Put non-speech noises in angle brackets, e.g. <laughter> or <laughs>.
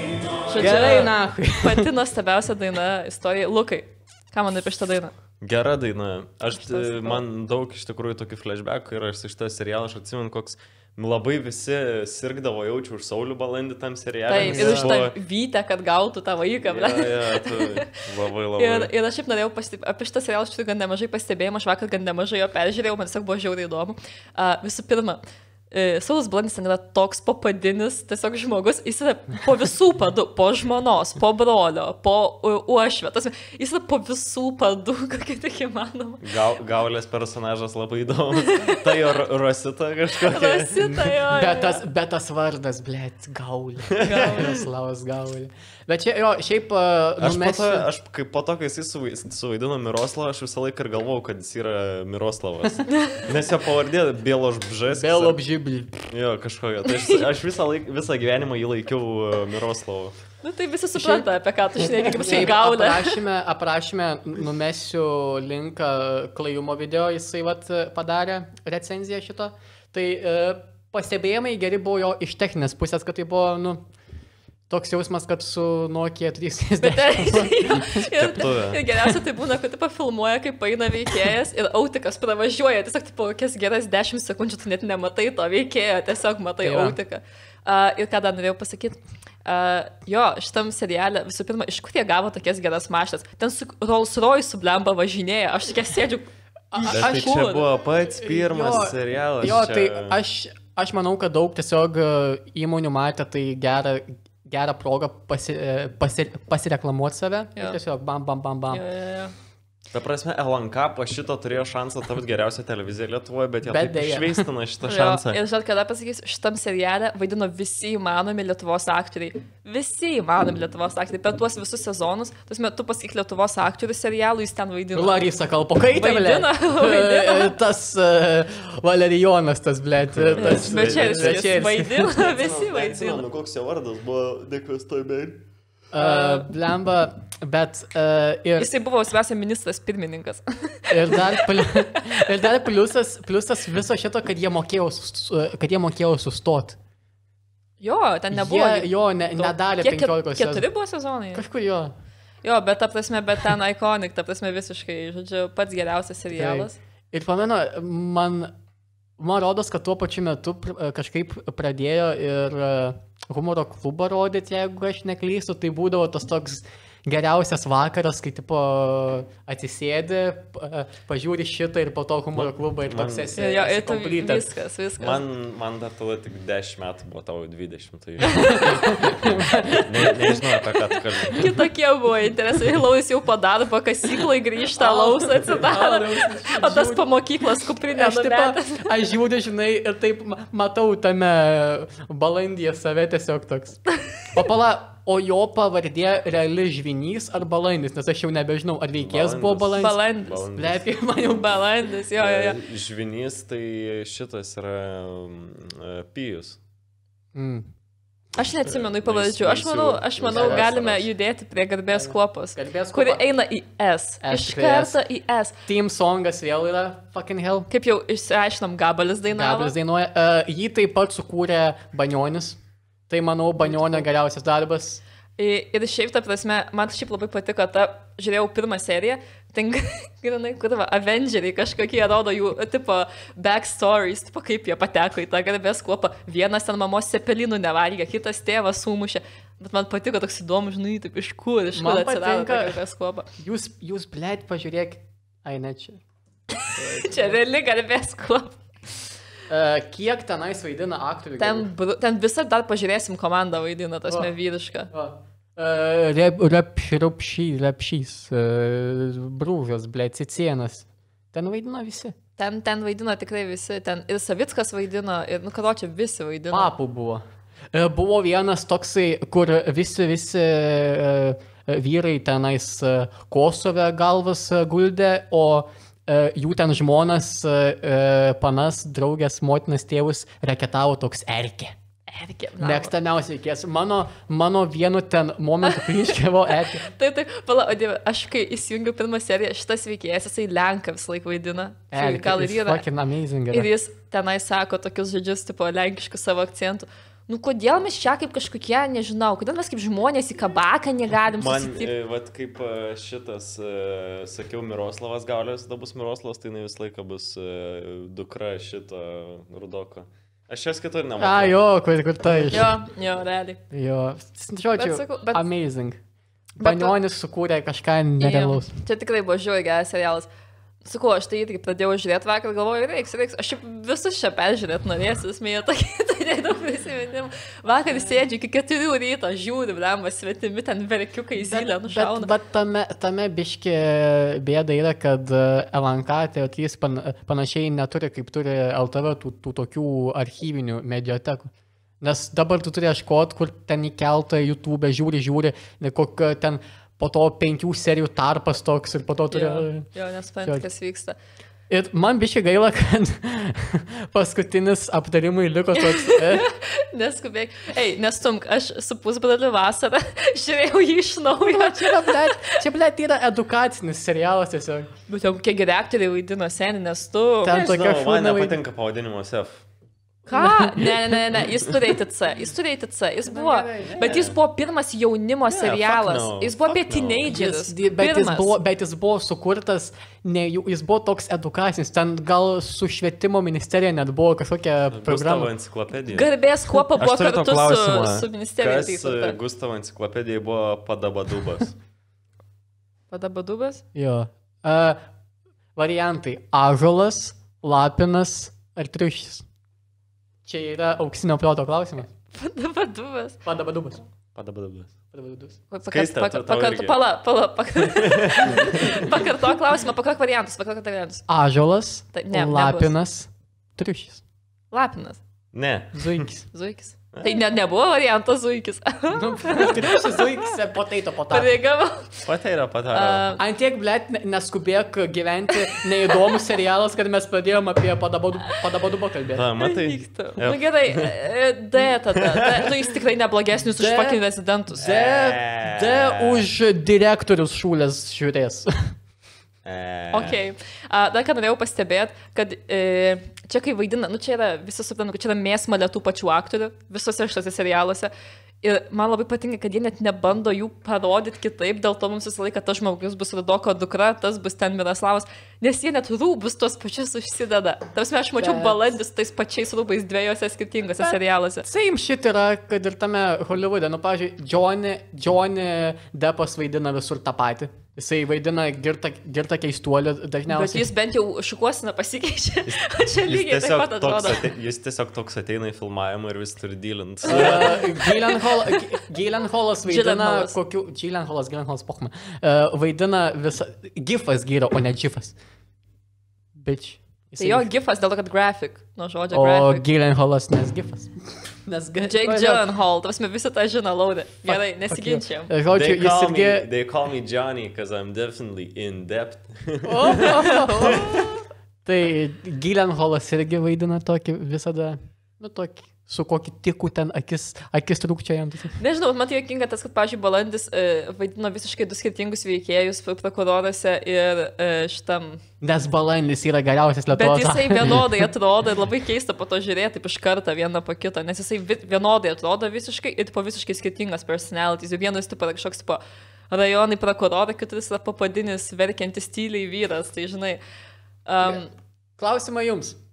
Žodžiu, Gerai, na. <laughs> Pati nuostabiausia daina istorija. Lukai, ką man apie šitą dainą? Gera daina. Aš, Aš e, man daug iš tikrųjų tokių flashbackų ir aš iš šitą serialą aš atsimenu, koks labai visi sirgdavo jaučiu už Saulių balandį tam serialui. Taip, ir už tą vytę, kad gautų tą vaiką. Ja, ja, tu, <laughs> labai labai. Ir, ir aš šiaip norėjau pastebėti, apie šitą serialą aš turiu gan nemažai pastebėjimų, aš vakar gan nemažai jo peržiūrėjau, man tiesiog buvo žiauriai įdomu. Uh, visų pirma, uh, Saulis Blandis ten yra toks papadinis, tiesiog žmogus, jis yra po visų padų, po žmonos, po brolio, po uh, uošvio, tas, jis yra po visų padų, <laughs> kokie tik įmanoma. Gau, gaulės personažas labai įdomus. Tai ir Rosita kažkokia. Rasita jo. Bet tas, bet tas vardas, blėt, gaulė. Jaroslavas gaulė. Bet čia, jo, šiaip, uh, Aš, po numesiu... to, aš kaip po to, kai jis suvai- suvaidino Miroslavą, aš visą laiką ir galvojau, kad jis yra Miroslavas. <laughs> Nes jo pavardė Bėloš Bžes. Apžyblį. Jo, kažkokia. Tai aš, aš visą, laik, visą gyvenimą jį laikiau uh, Miroslavu. Nu, tai visi supranta, apie ką tu šneki, kaip jisai gauna. aprašyme, aprašyme numesiu linką klajumo video, jisai vat padarė recenziją šito. Tai e, pastebėjimai geri buvo jo iš techninės pusės, kad tai buvo, nu, toks jausmas, kad su Nokia 360. Bet <laughs> ir, ir geriausia tai būna, kad pafilmuoja, kaip eina veikėjas ir autikas pravažiuoja. Tiesiog, tipo, kokias geras 10 sekundžių tu net nematai to veikėjo, tiesiog matai Tai autiką. Uh, ir ką dar norėjau pasakyti. Uh, jo, šitam serialė, visų pirma, iš kur jie gavo tokias geras mašinas? Ten su Rolls Royce blemba važinėja, aš tokia sėdžiu. Bet tai Aš čia buvo pats pirmas Jo, serialas. Jo, čia... tai aš, aš manau, kad daug tiesiog e, įmonių matė tai gerą, gerą progą pasi, e, pasi, pasireklamuoti save. Ir tiesiog bam, bam, bam, bam. Jo, jo, jo. Ta prasme, LNK po šito turėjo šansą tapti geriausia televizija Lietuvoje, bet jie Bet taip išveistina šitą Jo, šansą. Ir žinot, kada pasakysiu, šitam serialė vaidino visi įmanomi Lietuvos aktoriai. Visi įmanomi Lietuvos aktoriai. Per tuos visus sezonus, tuos metu pasakyk Lietuvos aktorių serialų, jis ten vaidino. Larisa Kalpokaitė, Vaidina, vaidina. <laughs> Tas uh, Valerijonas, tas, blėt. Tas Večeris Večeris. vaidino, visi vaidino. koks jo vardas buvo nekvestojai. Uh, blemba, bet uh, ir, Jisai buvo svarbiausia ministras pirmininkas. <laughs> ir, dar, pli, ir dar pliusas, pliusas viso šito, kad jie mokėjo, kad jie mokėjo sustoti. Jo, ten nebuvo. Jie, jo, ne, daug- nedarė Kiek- 15 Keturi buvo sezonai. Kažkur jo. Jo, bet ta prasme, bet ten ikonik, ta prasme visiškai, žodžiu, pats geriausias serialas. Ir pamenu, man, man rodos, kad tuo pačiu metu pr kažkaip pradėjo ir e, humoro klubą rodyti, jeigu aš neklystu, tai būdavo tas toks geriausias vakaras, kai tipo atsisėdi, pa- pažiūri šitą ir po to humoro klubą ir toks esi. Jo, ir tu viskas, viskas. Man, man dar tada tik 10 metų buvo, tau 20. Tai... <laughs> ne, nežinau, apie ką tu kalbėjai. Kitokie buvo interesai. Laus jau padaro, po kasyklai grįžta, laus atsidaro. O tas po mokyklos kuprinė Aš, tipo, aš žiūriu, žinai, ir taip ma- matau tame balandyje save tiesiog toks. O pala, o jo pavardė reali žvinys ar balandis, nes aš jau nebežinau, ar veikėjas buvo balandis. Balandis. Lepiai, man jau Balandis, jo, jo, jo. E, Žvinys, tai šitas yra um, Pijus. Mm. Aš neatsimenu į pavardžių. Aš manau, aš manau galime judėti prie garbės kuopos, Garbės kuri eina į S. S, Iš karto į S. Team songas vėl yra fucking hell. Kaip jau išsiaiškinom, gabalis dainavo. Gabriel dainuoja. Uh, jį taip pat sukūrė Banionis. Tai manau, Banionio geriausias darbas. Ir šiaip, ta prasme, man šiaip labai patiko ta, žiūrėjau pirmą seriją, ten, <laughs> grinai, kur va, Avengeriai kažkokie rodo jų, tipo, backstories, tipo, kaip jie pateko į tą garbės kuopą. Vienas ten mamos sepelinų nevalgė, kitas tėvas sumušė. Bet man patiko toks įdomus, žinai, taip iš kur, iš kur atsirado garbės kuopa. Jūs, jūs blėt, pažiūrėk. Ai, ne čia. <laughs> Čia reali garbės kuopa. Uh, kiek tenais vaidina aktorių? Ten, ten visą dar pažiūrėsim komandą vaidina, tas O. nevyriška. Uh, Repšys, repšys, uh, brūžas, blėt, cicienas. Ten vaidino visi. Ten, ten vaidino tikrai visi, ten ir Savickas vaidino, ir, nu, ką čia visi vaidino. Papų buvo. E, Buvo vienas toksai, kur visi, visi e, e, vyrai tenais e, Kosove galvas e, guldė, o e, jų ten žmonas, e, e, panas, draugės, motinas, tėvus reketavo toks erkė. Erkė, blemba. Mėgstamiausias veikėjas. Mano, mano vienu ten momentu kryškėvo <laughs> erkė. Taip, taip, pala, o dieve, aš kai įsijungiau pirmą seriją, šitas veikėjas, jisai Lenką visą laiką vaidina. Erkė, Gal ir yra. Ir jis tenai sako tokius žodžius, tipo, lenkiškų savo akcentų. Nu, kodėl mes čia kaip kažkokie, nežinau, kodėl mes kaip žmonės į kabaką negalim Man, susitikti. e, vat kaip e, šitas, e, sakiau, Miroslavas Gaulės, tada bus Miroslavas, tai jinai visą laiką bus e, dukra šito Rudoko. Aš jos kitur A, nematau. jo, kur, kur tai. Jo, jo, realiai. Jo, žodžiu, Bet bet- amazing. Bet- Banionis sukūrė kažką nerealaus. Jo, Čia tikrai buvo žiūri geras serialas. Sakau, aš tai irgi pradėjau žiūrėti vakar, galvoju, reiks, reiks. Aš šiaip visus čia peržiūrėt norėsiu, smėjo tokie, tai daug prisiminimų. Vakar sėdžiu iki keturių ryto, žiūriu, blemas, svetimi ten verkiukai zylę Bet, nušauna. bet tame, tame biški bėda yra, kad e, LNK TV3 pan, panašiai neturi, kaip turi LTV tų, tų tokių archyvinių mediotekų. Nes dabar tu turi ieškoti, kur ten įkelta YouTube, žiūri, žiūri, kokio ten po to penkių serijų tarpas toks ir po to turi... Jo, jo nesuprantu, Čia- kas vyksta. Ir man biški gaila, kad <laughs> paskutinis aptarimai liko toks... E, <laughs> Neskubėk. Ei, nestumk, aš su pusbroliu vasarą <laughs> žiūrėjau jį iš naujo. čia, yra, blet, čia, blet, yra edukacinis serialas tiesiog. Bet jau kiek geri aktoriai vaidino seniai, nes tu... Ten tokia Nežinau, man nepatinka pavadinimas F. Ką? Ne, ne, ne, ne, jis turi eiti C, jis turi eiti C, jis buvo, gerai, ne. bet jis buvo pirmas jaunimo serialas, fuck no, jis buvo apie fuck no. Jis, bet, jis Pirmas. buvo, bet jis buvo sukurtas, ne, jis buvo toks edukacinis, ten gal su švietimo ministerija net buvo kažkokia Gustavo programa. enciklopedija. Garbės kuopa buvo kartu su, klausimą. su ministerija. Kas e, Gustavo enciklopedijai buvo padabadubas? <laughs> Padabadubas? Jo. Uh, variantai - ažolas, lapinas ar triušis. Čia yra auksinio proto klausimas. Padabadubas. Padabadubas. Padabadubas. Pakartu, irgi. pala, pala, pakartu. <laughs> Pakarto klausimą, pakartok variantus, pakartok variantus. Ažolas, Tai ne, nebus. lapinas, triušis. Lapinas, Ne. Zuikis. zuikis. Tai net nebuvo variantas zuikis. nu, <laughs> triušis, zuikis, potato, potato. Pareigavo. Patėra, patėra. Uh, Ant tiek, blėt, ne- neskubėk gyventi neįdomus serialas, kad mes pradėjome apie padabadubą kalbėti. Ta, matai. Na gerai, e, D tada. D, nu, jis tikrai neblogesnis už pakin rezidentus. D, D už direktorius šūlės žiūrės. E. Ok. A, dar ką norėjau pastebėti, kad e, čia kai vaidina, nu čia yra, visi supranta, kad čia yra mėsmalė tų pačių aktorių visose šitose serialuose. Ir man labai patinka, kad jie net nebando jų parodyti kitaip, dėl to mums visą laiką tas žmogus bus Rudoko dukra, tas bus ten Miroslavas, nes jie net rūbus tuos pačius užsideda. Tarsi aš mačiau Bet- balandis tais pačiais rūbais dviejose skirtingose Bet- serialuose. Same shit yra, kad ir tame Hollywoode, nu, pavyzdžiui, Johnny, Johnny Deppas vaidina visur tą patį. Jisai vaidina girtą, girtą keistuolį Bet dažniausiai. jis bent jau šukuosina pasikeičia. O <laughs> čia Jis lygiai taip tiesiog, pat atrodo. ate, jis tiesiog toks ateina į filmavimą ir vis turi dylinti. Uh, Gilenholas vaidina Gyllenhaalas. kokiu... Gilenholas, Gilenholas, pochma. Uh, vaidina visą... Gifas gyro, o ne Gifas. Bitch. Tai jo gifas dėl to, kad graphic, nuo žodžio O graphic. Gilenholas, nes Gifas. Nes ga- Jake? Gyllenhaal, tas mes visi tą žino, laudė. Gerai, nesiginčiam. you. Žodžiu, They jis call, me, irgi... they call me Johnny because I'm definitely in depth. <laughs> Tai Gilenholas irgi vaidina tokį visada, nu tokį, su kokiu tiku ten akis, akis trūkčiajant. Nežinau, man tai jokinga tas, kad, pažiūrėjau, Balandis e, vaidino visiškai du skirtingus veikėjus prokuroruose ir e, šitam. Nes balandis yra geriausias Bet Lietuvos. jisai vienodai atrodo ir labai keista po to žiūrėti taip iš karto vieną po kito, nes jisai vi- vienodai atrodo visiškai ir po visiškai skirtingas personalities. Vienas tipo kažkoks tipo rajonai prokurorai, kitas yra papadinis verkiantis tyliai vyras, tai žinai. Um, Klausimą jums.